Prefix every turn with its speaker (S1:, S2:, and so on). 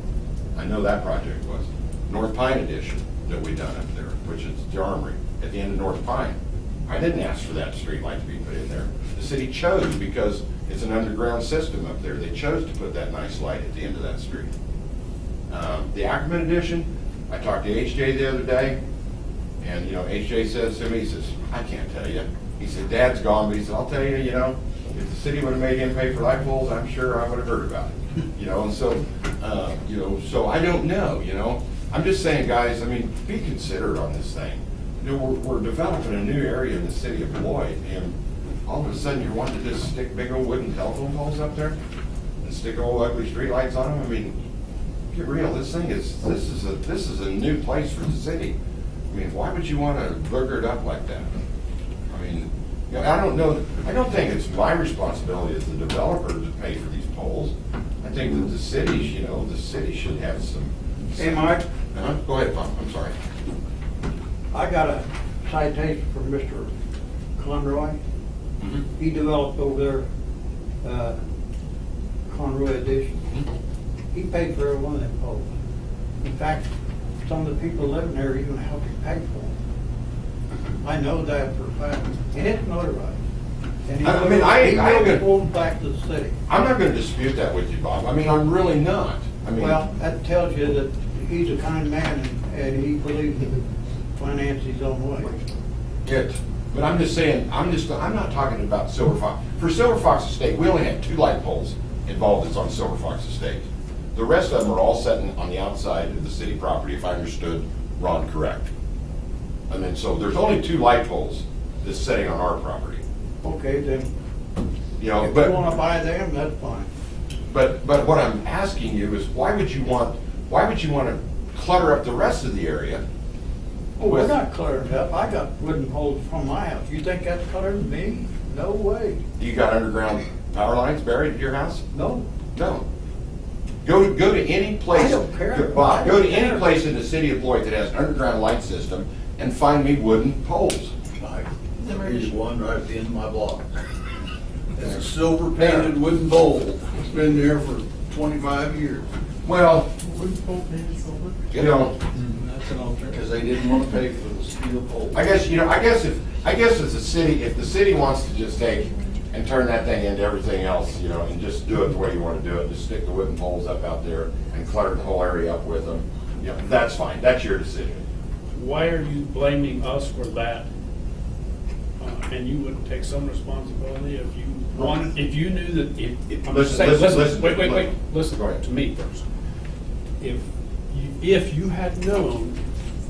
S1: I know that project was. North Pine addition that we done up there, which is the armory at the end of North Pine. I didn't ask for that streetlight to be put in there. The city chose because it's an underground system up there. They chose to put that nice light at the end of that street. Um, The Ackerman addition, I talked to HJ the other day, and, you know, HJ says to me, he says, I can't tell you. He said, Dad's gone, but he said, I'll tell you, you know, if the city would've made him pay for light poles, I'm sure I would've heard about it. You know, and so, uh, you know, so I don't know, you know? I'm just saying, guys, I mean, be considerate on this thing. You know, we're, we're developing a new area in the city of Lloyd, and all of a sudden you're wanting to just stick big old wooden telephone poles up there? And stick old ugly streetlights on them? I mean, get real, this thing is, this is a, this is a new place for the city. I mean, why would you wanna burger it up like that? I mean, you know, I don't know, I don't think it's my responsibility as the developer to pay for these poles. I think that the cities, you know, the city should have some.
S2: Hey, Mike.
S1: Uh-huh, go ahead, Bob, I'm sorry.
S2: I got a citation from Mr. Conroy. He developed over there, uh, Conroy Edition. He paid for every one of them poles. In fact, some of the people living there even helped him pay for them. I know that for a fact, and it's notarized. And he
S1: I- I mean, I-
S2: He
S1: I-
S2: really pulled back to the city.
S1: I'm not gonna dispute that with you, Bob, I mean, I'm really not. I mean,
S2: Well, that tells you that he's a kind man and- and he believes in finance his own way.
S1: It, but I'm just saying, I'm just, I'm not talking about Silver Fox. For Silver Fox Estate, we only had two light poles involved that's on Silver Fox Estate. The rest of them are all sitting on the outside of the city property, if I understood Ron correct. And then, so there's only two light poles that's sitting on our property,
S2: Okay, then
S1: you know,
S2: If you
S1: but,
S2: wanna buy them, that's fine.
S1: but, but what I'm asking you is, why would you want, why would you wanna clutter up the rest of the area?
S3: Oh,
S2: Well, we're
S1: with-
S2: not cluttered up. I got wooden poles from my house. You think that's cluttered me? No way.
S1: You got underground power lines buried at your house?
S2: No.
S1: No. Go to, go to any place.
S2: I don't care.
S1: Go- Bob, go to
S2: I don't
S1: any
S2: care.
S1: place in the city of Lloyd that has an underground light system and find me wooden poles.
S3: Mike, There's one right at the end of my block. It's a silver painted wooden bowl. It's been there for twenty-five years.
S1: Well,
S4: Wooden pole painted silver?
S1: you know,
S3: That's an alternative. Because they didn't want to pay for the steel pole.
S1: I guess, you know, I guess if, I guess as a city, if the city wants to just take and turn that thing into everything else, you know, and just do it the way you want to do it, just stick the wooden poles up out there and clutter the whole area up with them, you know, that's fine. That's your decision.
S5: Why are you blaming us for that? Uh, And you wouldn't take some responsibility if you wanted, if you knew that, if, if, I'm just
S1: Listen,
S5: saying,
S1: listen,
S5: listen,
S1: listen,
S5: wait, wait, wait,
S1: listen. Go
S5: listen
S1: ahead.
S5: to me first. If, you- if you had known